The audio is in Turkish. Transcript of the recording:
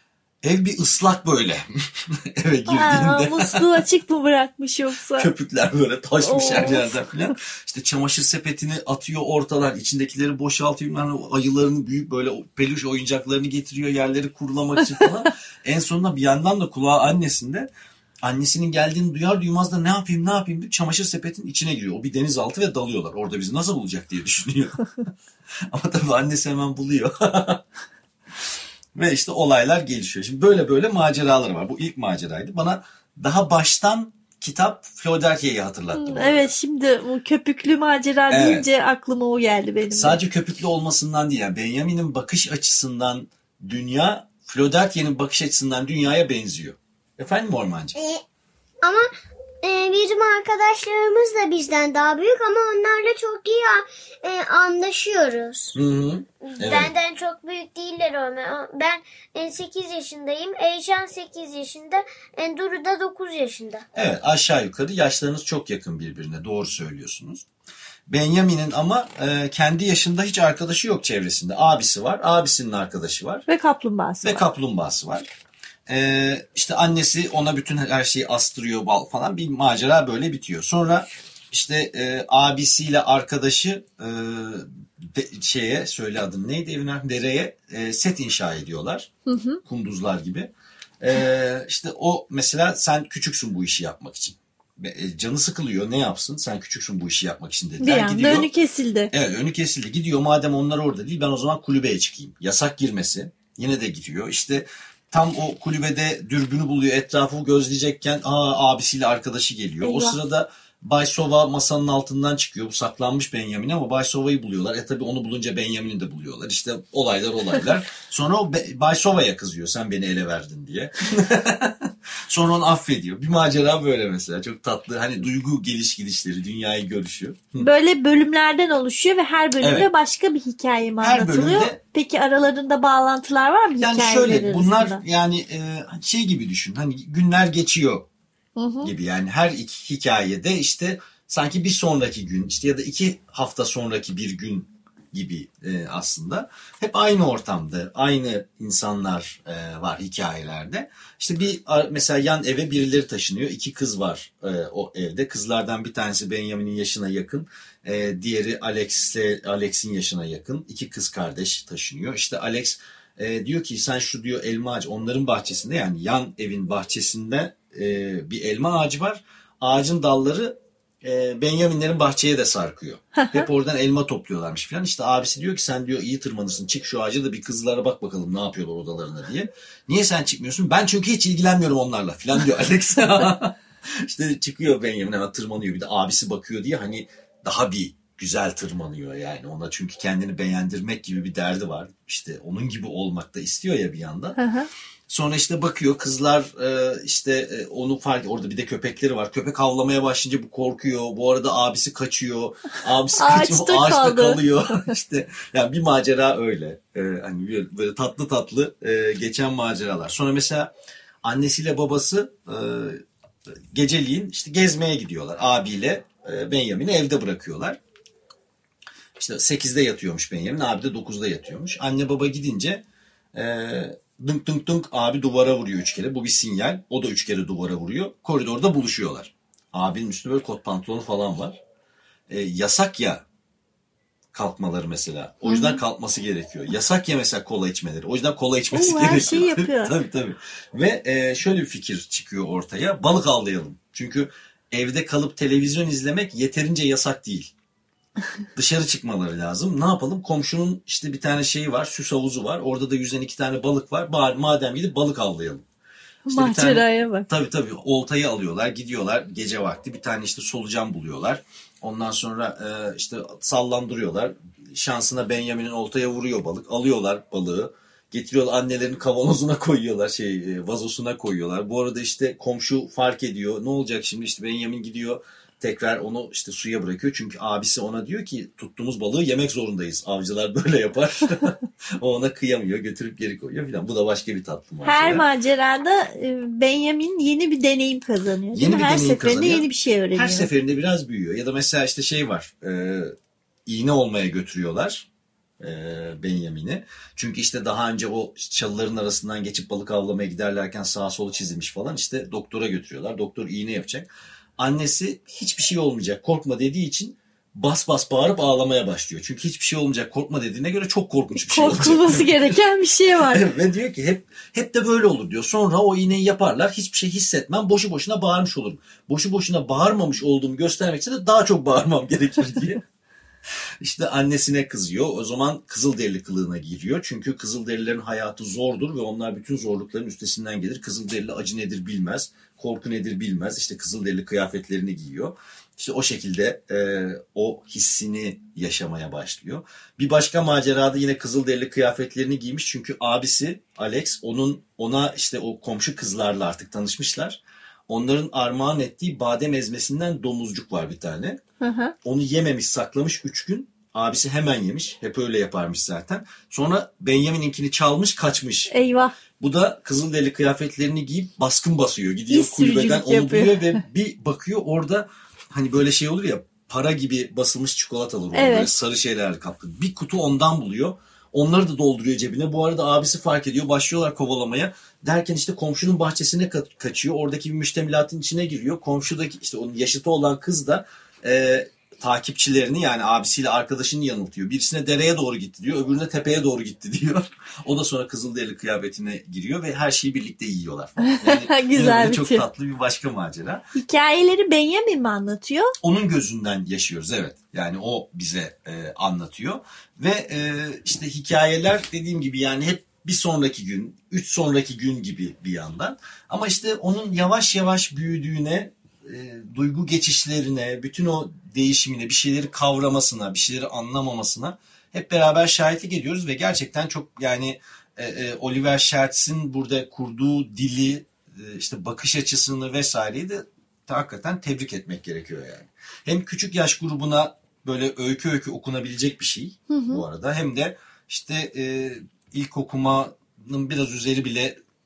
Ev bir ıslak böyle. Eve Aa, girdiğinde musluğu açık mı bırakmış yoksa? köpükler böyle taşmış her yerden falan. İşte çamaşır sepetini atıyor ortadan. içindekileri boşaltıyor. Yani ayılarını büyük böyle peluş oyuncaklarını getiriyor yerleri kurulamak için falan. en sonunda bir yandan da kulağı annesinde. Annesinin geldiğini duyar duymaz da ne yapayım ne yapayım deyip çamaşır sepetin içine giriyor. O bir denizaltı ve dalıyorlar. Orada bizi nasıl bulacak diye düşünüyor. Ama tabii annesi hemen buluyor. Ve işte olaylar gelişiyor. Şimdi böyle böyle maceraları var. Bu ilk maceraydı. Bana daha baştan kitap Floderke'yi hatırlattı. Hmm, bana. Evet şimdi bu köpüklü macera Evet. deyince aklıma o geldi benim. de. Sadece köpüklü olmasından değil. Yani Benjamin'in bakış açısından dünya, Floderke'nin bakış açısından dünyaya benziyor. Efendim Ormancı? E, ama e, bizim arkadaşlarımız da bizden daha büyük ama onlarla çok iyi e, anlaşıyoruz. Hı hı. Evet. Benden çok büyük değiller ama ben e, 8 yaşındayım. Eyşan 8 yaşında. E, Duru da 9 yaşında. Evet aşağı yukarı yaşlarınız çok yakın birbirine. Doğru söylüyorsunuz. Benjamin'in ama e, kendi yaşında hiç arkadaşı yok çevresinde. Abisi var, abisinin arkadaşı var Ve kaplumbağası ve var. kaplumbağası var. E, işte annesi ona bütün her şeyi astırıyor bal falan bir macera böyle bitiyor. Sonra işte e, abisiyle arkadaşı e, de- şeye söyle adını neydi evin dereye e, set inşa ediyorlar. Hı hı. Kunduzlar gibi. E, işte o mesela sen küçüksün bu işi yapmak için. E, Canı sıkılıyor ne yapsın sen küçüksün bu işi yapmak için Bir dediler. anda Gidiyor. önü kesildi. Evet önü kesildi. Gidiyor madem onlar orada değil ben o zaman kulübeye çıkayım. Yasak girmesi. Yine de gidiyor. İşte tam o kulübede dürbünü buluyor etrafı gözleyecekken aa, abisiyle arkadaşı geliyor. O Eyvah. sırada Bay Sova masanın altından çıkıyor. Bu saklanmış Benjamin ama Bay Sova'yı buluyorlar. E tabi onu bulunca Benjamin'i de buluyorlar. İşte olaylar olaylar. Sonra o Bay Sova'ya kızıyor sen beni ele verdin diye. Sonra onu affediyor. Bir macera böyle mesela. Çok tatlı. Hani duygu geliş gidişleri, dünyayı görüşüyor. Böyle bölümlerden oluşuyor ve her bölümde Evet. başka bir hikaye mi Her anlatılıyor? bölümde- Peki aralarında bağlantılar var mı Yani şöyle bunlar yani e, şey gibi düşün. Hani günler geçiyor Hı hı. gibi yani her iki hikayede işte sanki bir sonraki gün işte ya da iki hafta sonraki bir gün gibi e, aslında. Hep aynı ortamda, aynı insanlar e, var hikayelerde. İşte bir mesela yan eve birileri taşınıyor. İki kız var e, o evde. Kızlardan bir tanesi Benjamin'in yaşına yakın. Diğeri Alex'le Alex'in yaşına yakın. İki kız kardeş taşınıyor. İşte Alex diyor ki sen şu diyor elma ağacı onların bahçesinde yani yan evin bahçesinde bir elma ağacı var. Ağacın dalları e, Benjaminlerin bahçeye de sarkıyor. Hep oradan elma topluyorlarmış falan. İşte abisi diyor ki sen diyor iyi tırmanırsın çık şu ağaca da bir kızlara bak bakalım ne yapıyorlar odalarına diye. Niye sen çıkmıyorsun? Ben çünkü hiç ilgilenmiyorum onlarla falan diyor Alex. işte çıkıyor Benjamin hemen tırmanıyor. Bir de abisi bakıyor diye hani daha bir güzel tırmanıyor yani ona çünkü kendini beğendirmek gibi bir derdi var. İşte onun gibi olmak da istiyor ya bir yandan. Sonra işte bakıyor kızlar e, işte e, onu fark orada bir de köpekleri var. Köpek havlamaya başlayınca bu korkuyor. Bu arada abisi kaçıyor. Abisi Ağaçta kaçıyor. Ağaçta kaldı. kalıyor. işte yani bir macera öyle. E, hani böyle, böyle tatlı tatlı e, geçen maceralar. Sonra mesela annesiyle babası e, geceliğin işte gezmeye gidiyorlar. Abiyle e, Benjamin'i evde bırakıyorlar. İşte 8'de yatıyormuş Benjamin. Abi de 9'da yatıyormuş. Anne baba gidince e, dınk dınk dınk abi duvara vuruyor üç kere. Bu bir sinyal. O da üç kere duvara vuruyor. Koridorda buluşuyorlar. Abinin üstünde böyle kot pantolonu falan var. E, yasak ya kalkmaları mesela. O yüzden kalkması gerekiyor. Yasak ya mesela kola içmeleri. O yüzden kola içmesi Oo, her gerekiyor. şeyi yapıyor. tabii tabii. Ve e, şöyle bir fikir çıkıyor ortaya. Balık avlayalım. Çünkü evde kalıp televizyon izlemek yeterince yasak değil. Dışarı çıkmaları lazım. Ne yapalım? Komşunun işte bir tane şeyi var, süs havuzu var. Orada da yüzen iki tane balık var. Bari madem gidip balık avlayalım. İşte Maceraya bak. Tabii tabii oltayı alıyorlar gidiyorlar gece vakti bir tane işte solucan buluyorlar. Ondan sonra e, işte sallandırıyorlar. Şansına Benjamin'in oltaya vuruyor balık. Alıyorlar balığı. Getiriyorlar annelerin kavanozuna koyuyorlar şey e, vazosuna koyuyorlar. Bu arada işte komşu fark ediyor. Ne olacak şimdi işte Benjamin gidiyor tekrar onu işte suya bırakıyor. Çünkü abisi ona diyor ki tuttuğumuz balığı yemek zorundayız. Avcılar böyle yapar. o ona kıyamıyor götürüp geri koyuyor filan. Bu da başka bir tatlı macera. Her macerada e, Benjamin yeni bir deneyim kazanıyor. Yeni bir Her deneyim seferinde kazanıyor. yeni bir şey öğreniyor. Her seferinde biraz büyüyor. Ya da mesela işte şey var. E, iğne olmaya götürüyorlar. e, Benjamin'i. Çünkü işte daha önce o çalıların arasından geçip balık avlamaya giderlerken sağa solu çizilmiş falan işte doktora götürüyorlar. Doktor iğne yapacak. Annesi hiçbir şey olmayacak korkma dediği için bas bas bağırıp ağlamaya başlıyor. Çünkü hiçbir şey olmayacak korkma dediğine göre çok korkunç bir şey olacak. Korkulması gereken bir şey var. Ve diyor ki hep hep de böyle olur diyor. Sonra o iğneyi yaparlar hiçbir şey hissetmem boşu boşuna bağırmış olurum. Boşu boşuna bağırmamış olduğumu göstermek için de daha çok bağırmam gerekir diye. İşte annesine kızıyor. O zaman Kızılderili kılığına giriyor. Çünkü Kızılderililerin hayatı zordur ve onlar bütün zorlukların üstesinden gelir. Kızılderili acı nedir bilmez, korku nedir bilmez. İşte Kızılderili kıyafetlerini giyiyor. İşte o şekilde e, o hissini yaşamaya başlıyor. Bir başka macerada yine Kızılderili kıyafetlerini giymiş. Çünkü abisi Alex onun ona işte o komşu kızlarla artık tanışmışlar. Onların armağan ettiği badem ezmesinden domuzcuk var bir tane. Hı hı. Onu yememiş saklamış 3 gün. Abisi hemen yemiş. Hep öyle yaparmış zaten. Sonra Benjamin'inkini çalmış kaçmış. Eyvah. Bu da Kızılderili kıyafetlerini giyip baskın basıyor. Gidiyor kulübeden onu yapıyor. buluyor ve bir bakıyor orada hani böyle şey olur ya para gibi basılmış çikolatalar olur. Evet. Böyle sarı şeylerle kaplı. Bir kutu ondan buluyor. Onları da dolduruyor cebine. Bu arada abisi fark ediyor. Başlıyorlar kovalamaya. Derken işte komşunun bahçesine ka- kaçıyor. Oradaki bir müştemilatın içine giriyor. Komşudaki işte onun yaşıtı olan kız da e, takipçilerini yani abisiyle arkadaşını yanıltıyor. Birisine dereye doğru gitti diyor. Öbürüne tepeye doğru gitti diyor. O da sonra Kızılderili kıyafetine giriyor ve her şeyi birlikte yiyorlar. Falan. Yani Güzel bir Çok tür. tatlı bir başka macera. Hikayeleri Benjamin mi anlatıyor? Onun gözünden yaşıyoruz evet. Yani o bize e, anlatıyor. Ve e, işte hikayeler dediğim gibi yani hep bir sonraki gün, üç sonraki gün gibi bir yandan. Ama işte onun yavaş yavaş büyüdüğüne, e, duygu geçişlerine, bütün o değişimine, bir şeyleri kavramasına, bir şeyleri anlamamasına hep beraber şahitlik ediyoruz ve gerçekten çok yani e, e, Oliver Schertz'in burada kurduğu dili, e, işte bakış açısını vesaireyi de hakikaten tebrik etmek gerekiyor yani. Hem küçük yaş grubuna böyle öykü öykü okunabilecek bir şey bu arada hem de işte e, ilk okumanın biraz üzeri bile